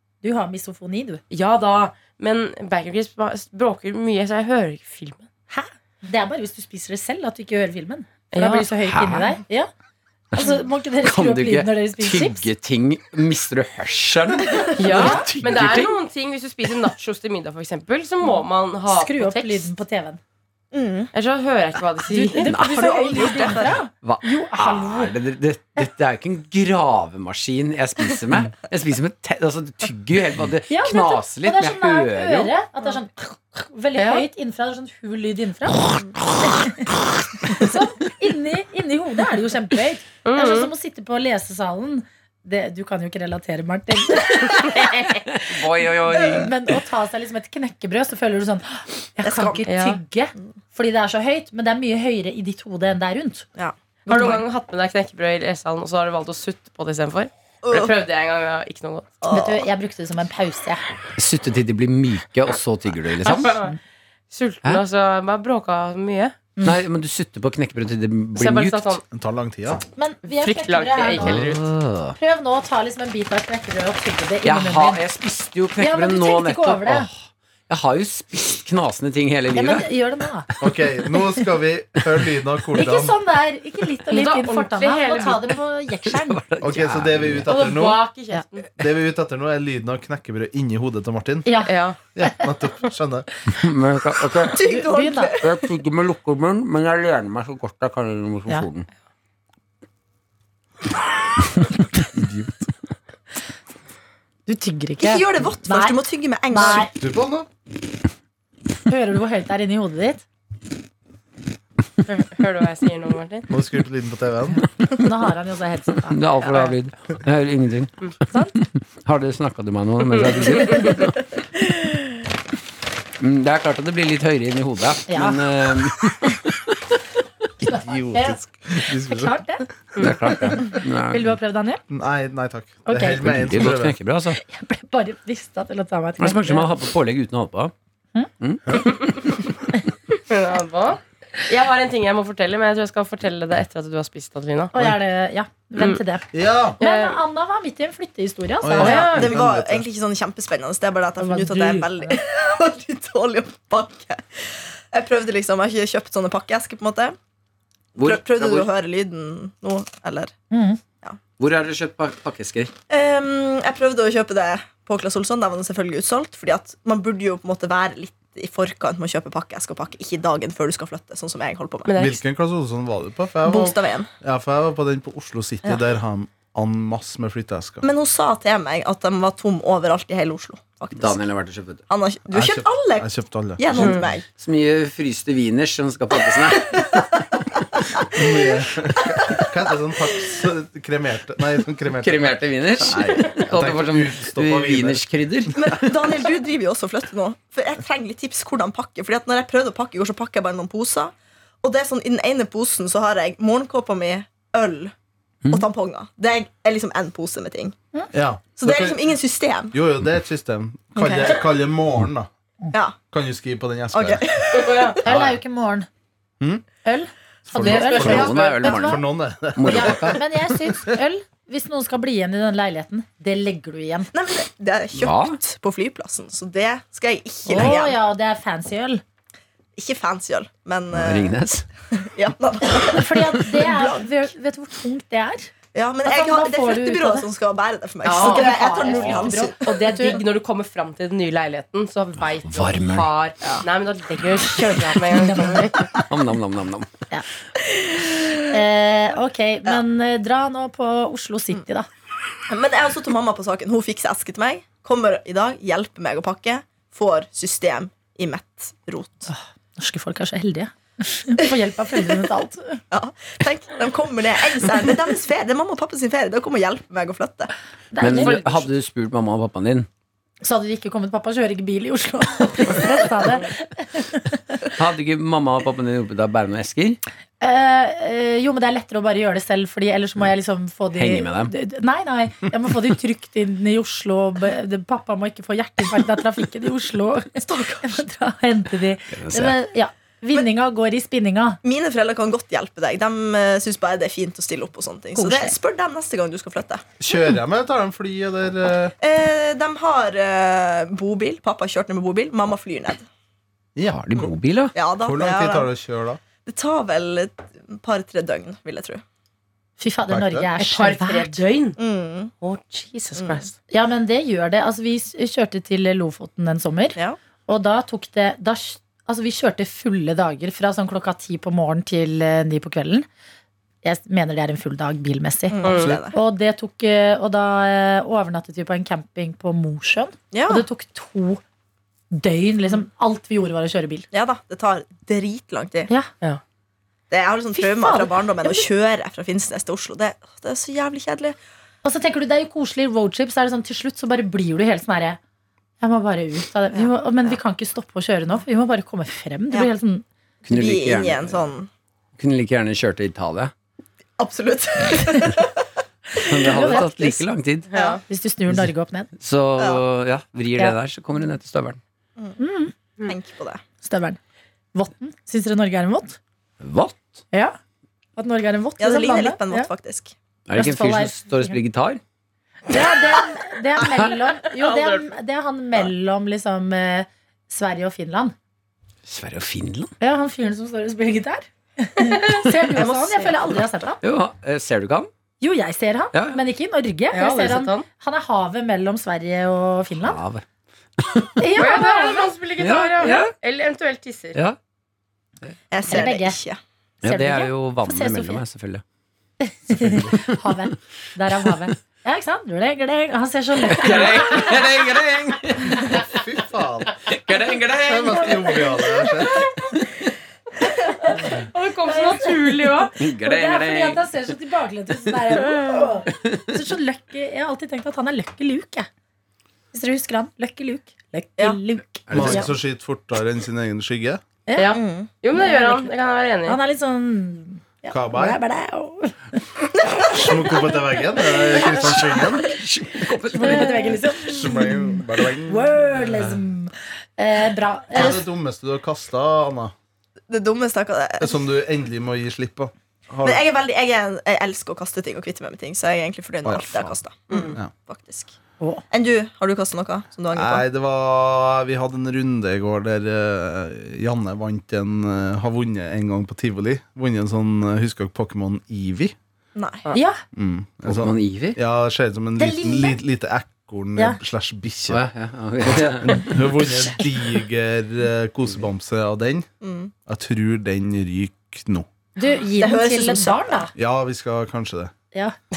Du har misofoni, du. Ja da. Men bacon crisp bråker mye, så jeg hører ikke filmen. Hæ? Det er bare hvis du spiser det selv at du ikke hører filmen. For Ja. da blir det så høyt Hæ? inni deg. Ja. Altså, må ikke dere skru Kan opp du lyden når dere ikke spiser chips? tygge ting? Mister du hørselen? Ja, Når du tygger Men det er ting? noen ting hvis du spiser nachos til middag, for eksempel, så må man ha Skru på opp tekst. lyden på TV-en. Mm. Ellers så hører jeg ikke hva de sier. Det får du så høyt gjort det lyd fra. Hva Jo, hallo. er Ah, det? det, det, det er jo ikke en gravemaskin jeg spiser med. Jeg spiser med te altså, Du tygger jo helt på det Ja, nettopp. knaser litt, Og det er sånn men jeg nært hører jo øret at det er sånn veldig Ja. høyt innenfra. Det er sånn hul lyd innenfra. Sånn. Inni, inni hodet er det jo kjempehøyt. Mm. Det er sånn som å sitte på lesesalen. Det, du kan jo ikke relatere, Martin. Oi, oi, oi. Men å ta seg liksom et knekkebrød, så føler du sånn Jeg kan skal- ikke Ja. tygge. Fordi det er så høyt, men det er mye høyere i ditt hode enn det er rundt. Har du noen gang hatt med deg knekkebrød i lesesalen, og så har du valgt å sutte på det istedenfor? Det prøvde jeg en gang, og ikke noe godt. Vet du, Jeg brukte det som en pause. jeg. Sutte til de blir myke, og så tygger du, liksom? Sulten, Hæ? altså. Bare bråka mye. Nei, men du sutter på knekkebrød til det Så jeg blir bare satt mykt. sånn Den tar lang tid, ja. Men vi har fryktelig knekkebrød langt. Jeg her gikk nå. heller ut. Ah. Prøv nå å ta liksom en bit av et knekkebrød og tygge det Jeg, inni har, munnen. jeg spiste jo Ja, men knekkebrød du nå tenkte ikke nettopp. over det. Åh, jeg har jo spist knasende ting hele Ja, men livet. gjør det nå, da. Ok, nå skal vi høre lyden av Ikke hvordan sånn der. Ikke litt og Men litt da inn ordentlig fortanna. hele Og ta det på jekselen. Ok, så det vi er ute Og etter det nå bak i kjeften. Det vi er ute etter nå er lyden av knekkebrød inni hodet til Martin Ja. Ja. Ja, nettopp, skjønner Men jeg- ok, Tygg det Begynn, da. ordentlig. Jeg tygger med lukket munn, men jeg lener meg så godt jeg kan gjennom mikrofonen. Du tygger Ikke gjør det vått Nei. først. Du må tygge med en Nei. gang. Du på nå? Hører du hvor høyt det er inni hodet ditt? Hø- Hører du hva jeg sier nå, Martin? Må du skru på lyden på TV-en Nå har han jo også headset. da. Det er altfor lav lyd. Jeg hører ingenting. Har dere snakka til meg nå? Mens jeg tygger? Mm, Det er klart at det blir litt høyere inni hodet, Ja. men eh, Idiotisk diskusjon. Klart det. det er klart, det. Vil du ha prøvd, Daniel? Nei, nei takk Det Ok. er helt med en Veldig som godt prøver knekkebrød, altså. Bare rista til å ta meg et Det smaker som knekkebrød. man har på pålegg uten å holde på. Ja, hva? Jeg har en ting jeg må fortelle, men jeg tror jeg skal fortelle det etter at du har spist, Adelina. Og er det, ja, Vent til det. Ja, Men Anna var midt i en flyttehistorie. Altså. Å, ja. Det var egentlig ikke sånn kjempespennende. Det er bare det at jeg har funnet ut at det er veldig veldig dårlig å pakke. Jeg prøvde liksom, jeg har ikke kjøpt sånne pakkeesker. på en måte Hvor, Prøv- Prøvde du å hvor, høre lyden nå, eller? hvor har dere kjøpt pak- pakkesker? Ehm, jeg prøvde å kjøpe det på Clas Olsson. Der var det selvfølgelig utsolgt. Fordi at man burde jo på en måte være litt i forkant med å kjøpe pakkeeske og pakke. Ikke dagen før du skal flytte, sånn som jeg holder på med. Men det er hvilken klasse Olsson var du på? For jeg var, Bogstadveien. ja, for jeg var på den på Oslo City Der har han en masse med flytteesker Men hun sa til meg at de var tom overalt i hele Oslo. Faktisk. Daniel har vært og kjøpt. vet du. Han har, ikke- du har Jeg kjøpt alle Jeg kjøpte alle gjennom meg. Så mye fryste wieners som skal pakkes ned. Hva heter det sånn paks kremerte Nei, sånn kremerte Kremerte wieners. Nei, jeg Og du tenkte får sånn utstoppa viner. wienerskrydder. Men Daniel, du driver jo også og flytter nå. For jeg trenger litt tips hvordan pakke. Fordi at når jeg prøvde å pakke i går, så pakket jeg bare noen poser. Og det er sånn, i den ene posen så har jeg morgenkåpa mi, øl og tamponger. Det er liksom én pose med ting. Ja. Så det er liksom ingen system. Jo, jo, det er et system. Kall det, kall det morgen, da. Ja, Kan du skrive på den eska? ok Øl er jo ikke morgen. Mm. Øl? For, det noen- er for, noen, Forholdene er Vet øl du for morgen. noen er det Ja, Morgenpakka. men jeg syns øl Hvis noen skal bli igjen i den leiligheten, det legger du igjen. Nei, men det, det har jeg kjøpt på flyplassen, så det skal jeg Å ikke legge igjen. ja, det er fancy øl. Ikke fancy øl, men eh, Ringnes. ja, da. Fordi at det er, Vet du hvor tungt det er? ja, men Da jeg kan- har, da det er får du ut av flyttebyrået det. som skal bære det for meg. Ja, så det jeg, jeg har tar jeg. null i hansen. Og det er digg når du kommer fram til den nye leiligheten, så veit du at du Varmer. har Nei, men da legger du kjøleskapet med en gang. Nam, nam, nam, nam, nam. Eh, ok, men eh, dra nå på Oslo City, da. Men jeg har også til mamma på saken. Hun fikser eske til meg. Kommer i dag, hjelper meg å pakke. Får system i mitt rot. Norske folk er så heldige. Få hjelp av foreldrene til alt. Ja. Tenk, de kommer ned. Jeg sier, det er deres ferie. Det er mamma og pappa sin ferie. De kommer og hjelper meg å flytte. Men Deilig. hadde du spurt mamma og pappaen din? Så hadde det ikke kommet pappa kjører ikke bil i Oslo. Jeg sa det. Hadde ikke mamma og pappaen din hjulpet deg å bære noen esker? Eh, eh, jo, men det er lettere å bare gjøre det selv, Fordi ellers må jeg liksom få de Henge med dem. D- d- Nei, nei. Jeg må få de trygt inn i Oslo. og be- de- Pappa må ikke få hjerteinfarkt av trafikken i Oslo. Jeg må dra og hente de. Se. Men, ja. Vinninga går i spinninga. Mine foreldre kan godt hjelpe deg. De uh, syns bare det er fint å stille opp. og sånne ting Så det, spør dem neste gang du skal flytte. Kjører jeg med? Tar de fly, eller eh, Eh, de har eh, bobil. Pappa har kjørt ned med bobil. Mamma flyr ned. Ja, har de bobil, da? Ja, da, Hvor lang tid har tar de. det å kjøre da? Det tar vel et par-tre døgn, vil jeg tro. Fy fader, Takk, Norge er Et par-tre svært. døgn? Mm. Å, Jesus Christ. Ja, men det gjør det. Altså, vi s- kjørte til Lofoten en sommer. Ja. Og da tok det da, s- Altså vi kjørte fulle dager Fra sånn klokka ti på morgen til eh, ni på kvelden Jeg s- mener det er en full dag bilmessig Mm, det er det. Og, det tok, eh, og da eh, overnattet vi på en camping på Mosjøen Ja. Og det tok to døgn liksom. Alt vi gjorde var å kjøre bil ja da. Det tar dritlang tid. Ja, Det, jeg har sånn Fy traumer faen. fra barndommen å kjøre fra Finnsnes til Oslo. Det, det er så jævlig kjedelig. Og så tenker du, det er jo koselig roadtrip Så er det sånn, til slutt så bare blir du helt sånn her Jeg må bare ut av det vi må, Men vi kan ikke stoppe å kjøre nå For vi må bare komme frem Det Ja. blir helt sånn Kunne Vi er like inne i en gjerne, sånn kunne like gjerne kjørt til Italia. Absolutt. Men det hadde Ja, tatt like lang tid. Ja. Hvis du snur Norge opp ned Så ja, vrir det Ja. der, så kommer du ned til støvelen. Tenk på det. Støveren Votten, synes dere Norge er en vått? What? Ja. At Norge er en vått? Ja, det liksom, ligner landet. litt på en Ja. vått, faktisk. Er det ikke en fyr Østfold som er- står og spiller gitar? Ja, det, er- det er mellom Jo, det er, det er han mellom liksom eh, Sverige og Finland. Sverige og Finland? Ja, han fyren som står og spiller gitar. ser du også han? Jeg føler jeg aldri har sett han. Jo, eh, ser du ikke han? Jo, jeg ser han, Ja, ja. men ikke i Norge. Jeg har Jeg aldri ser sett han, han. han er havet mellom Sverige og Finland. Havet. Ja, Å, det ja, er der er det han. han spiller gitar, ja. Ja, ja. Eller eventuelt tisser. Ja. Jeg ser det begge. ikke. ja, Ser du det ikke? er jo Få se, vannet Sofie. mellom meg, selvfølgelig. havet. Derav havet. Ja, ikke sant? Gleng, gleng. Han ser så lett Gledeng, gledeng, Fy faen. gledeng, Det er det gledeng. mest joviale jeg har sett. Og det kom så naturlig Og òg. det Gledeng, er fordi at gledeng. han ser så tilbakelent ut. sånn der, «Åh!» Så så lucky, jeg har alltid tenkt at han er Lucky Luke. Jeg. Hvis dere husker han. Lucky Luke. Lucky Ja. Luke. Er det Ja. noen som skyter fortere enn sin egen skygge? Ja. Mm. Jo, men det gjør han. Det kan jeg være enig i. Han er litt sånn ja. Cowboy? blæ, blæ, og- Smukk opp etter veggen? Er det Kristian Skyggen? Kommer ut i veggen, liksom. Smeng, bada bing. Word, liksom. Eh, bra. Hva Eh, er det dummeste du har kasta, Anna? Det dummeste jeg kan- Som du endelig må gi slipp på? Har Men du jeg, er veldig, jeg, er, en- jeg elsker å kaste ting og kvitte meg med ting, så jeg er egentlig fornøyd med Å, ja, alt jeg har kasta. Mm, Ja. Faktisk. Å. Enn du? Har du kasta noe som du angrer på? Nei, det var Vi hadde en runde i går der eh, Janne vant en eh, har vunnet en gang på tivoli. Vunnet en sånn eh, Husker dere Pokémon Evie? Nei. ja, Mm. En sånn- Pokémon Ivy? ja, det ser ut som en Det liten, lille? lit, lite ekorn Ja. slash Å, bikkje. Ja, ja, ok. Hun har vunnet en diger eh, kosebamse av den. Mm. Jeg tror den ryker nå. du, gi den Det høres ut til som et barn, da. Ja, vi skal kanskje det. Ja,